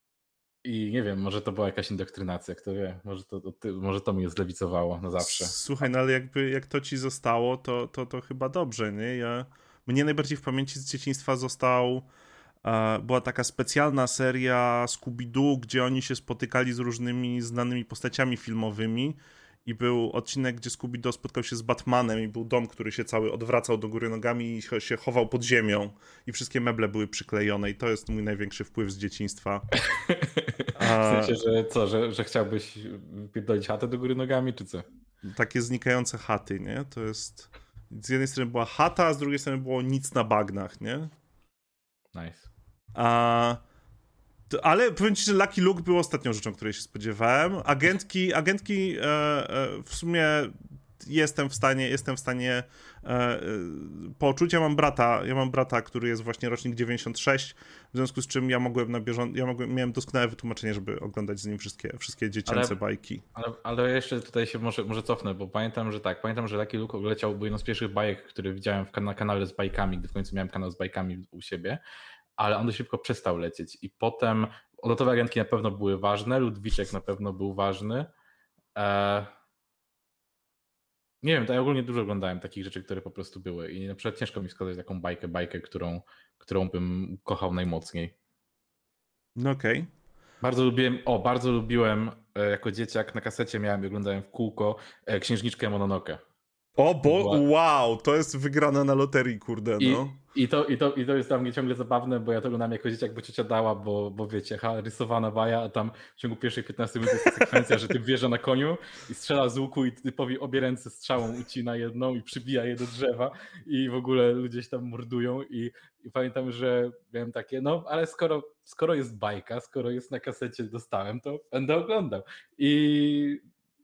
i nie wiem, może to była jakaś indoktrynacja, kto wie, może to, to, może to mnie zlewicowało na zawsze. Słuchaj, no ale jakby jak to ci zostało, to, to, to chyba dobrze, nie? Ja, mnie najbardziej w pamięci z dzieciństwa został e, była taka specjalna seria Scooby-Doo, gdzie oni się spotykali z różnymi znanymi postaciami filmowymi i był odcinek, gdzie Scooby-Doo spotkał się z Batmanem i był dom, który się cały odwracał do góry nogami i się chował pod ziemią i wszystkie meble były przyklejone i to jest mój największy wpływ z dzieciństwa. A... W sensie, że co, że, że chciałbyś pierdolić chatę do góry nogami, czy co? Takie znikające chaty, nie? To jest... Z jednej strony była chata, a z drugiej strony było nic na bagnach, nie? Nice. A ale powiem ci, że Lucky Luke był ostatnią rzeczą, której się spodziewałem. Agentki, agentki e, e, w sumie jestem w stanie, jestem w stanie e, e, poczuć. Ja mam brata, ja mam brata, który jest właśnie rocznik 96, w związku z czym ja mogłem na bieżąco, ja mogłem, miałem doskonałe wytłumaczenie, żeby oglądać z nim wszystkie, wszystkie dziecięce ale, bajki. Ale, ale jeszcze tutaj się może, może cofnę, bo pamiętam, że tak, pamiętam, że Lucky Luke leciał, był jedną z pierwszych bajek, które widziałem w, na kanale z bajkami, gdy w końcu miałem kanał z bajkami u siebie ale on szybko przestał lecieć i potem odlotowe agentki na pewno były ważne, Ludwiczek na pewno był ważny. E... Nie wiem, to ja ogólnie dużo oglądałem takich rzeczy, które po prostu były i na przykład ciężko mi wskazać taką bajkę, bajkę, którą, którą bym kochał najmocniej. No okej. Okay. Bardzo lubiłem, o, bardzo lubiłem e, jako dzieciak na kasecie miałem i oglądałem w kółko e, Księżniczkę Mononoke. O, bo wow, to jest wygrana na loterii, kurde, no. I, i, to, i, to, I to jest dla mnie ciągle zabawne, bo ja to oglądam jako dzieciak, bo ciocia dała, bo, bo wiecie, ha, rysowana baja, a tam w ciągu pierwszej 15 minut jest sekwencja, że ty wjeżdża na koniu i strzela z łuku i typowi obie ręce strzałą ucina jedną i przybija je do drzewa i w ogóle ludzie się tam mordują i, i pamiętam, że miałem takie, no ale skoro, skoro jest bajka, skoro jest na kasecie dostałem, to będę oglądał. I